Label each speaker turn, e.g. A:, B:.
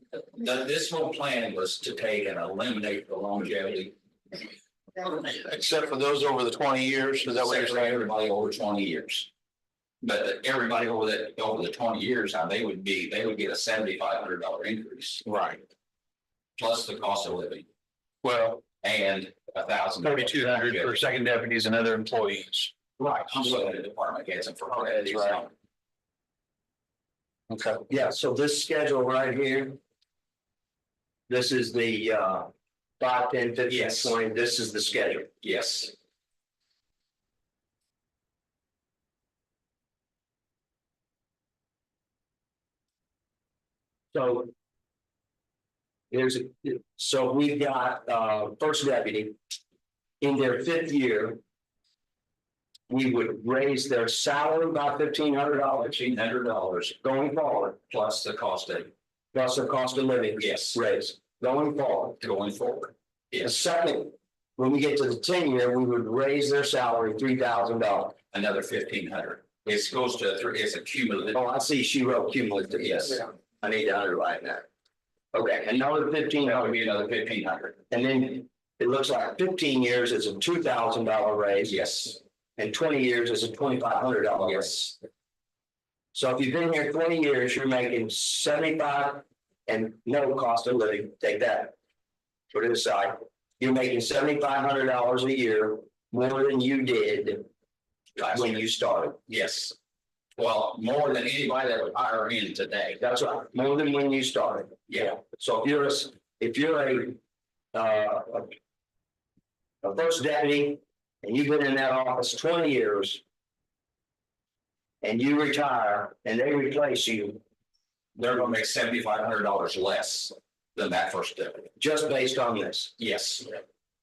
A: Now, this whole plan was to take and eliminate the longevity.
B: that-
C: Except for those over the twenty years, is that what you're
A: Except for
C: saying?
A: Everybody over twenty years. But everybody over that, over the twenty years, now they would be, they would get a seventy-five hundred dollar increase,
C: Right,
A: plus the cost of living
C: well,
A: and a thousand.
C: thirty-two hundred for second deputies and other employees.
A: Right, I'm looking at the department heads and for her, it's right.
C: Okay.
D: Yeah, so this schedule right here. This is the uh five, ten, fifteen,
A: Yes.
D: twenty, this is the schedule.
A: Yes,
D: So. There's, a so we've got uh first deputy. In their fifth year. We would raise their salary by fifteen hundred dollars
A: fifteen hundred dollars
D: going forward,
A: plus the cost of,
D: plus the cost of living
A: yes,
D: raise going forward.
A: going forward.
D: The
A: Yes,
D: second, when we get to the ten year, we would raise their salary three thousand dollars.
A: another fifteen hundred. It goes to three, it's a cumulative,
D: Oh, I see, she wrote cumulative, yes, I need to underline that. Okay, another fifteen
A: that would
D: hundred,
A: be another fifteen hundred.
D: and then it looks like fifteen years is a two thousand dollar raise,
A: Yes,
D: and twenty years is a twenty-five hundred dollar raise.
A: yes,
D: So if you've been here twenty years, you're making seventy-five and no cost of living, take that. Put it aside, you're making seventy-five hundred dollars a year more than you did
A: Last
D: when you started.
A: yes. Well, more than anybody that would hire in today.
D: That's right, more than when you started.
A: Yeah,
D: So if you're a, s- if you're a, uh, a- a first deputy and you've been in that office twenty years. And you retire and they replace you
A: they're gonna make seventy-five hundred dollars less than that first deputy.
D: just based on this.
A: Yes.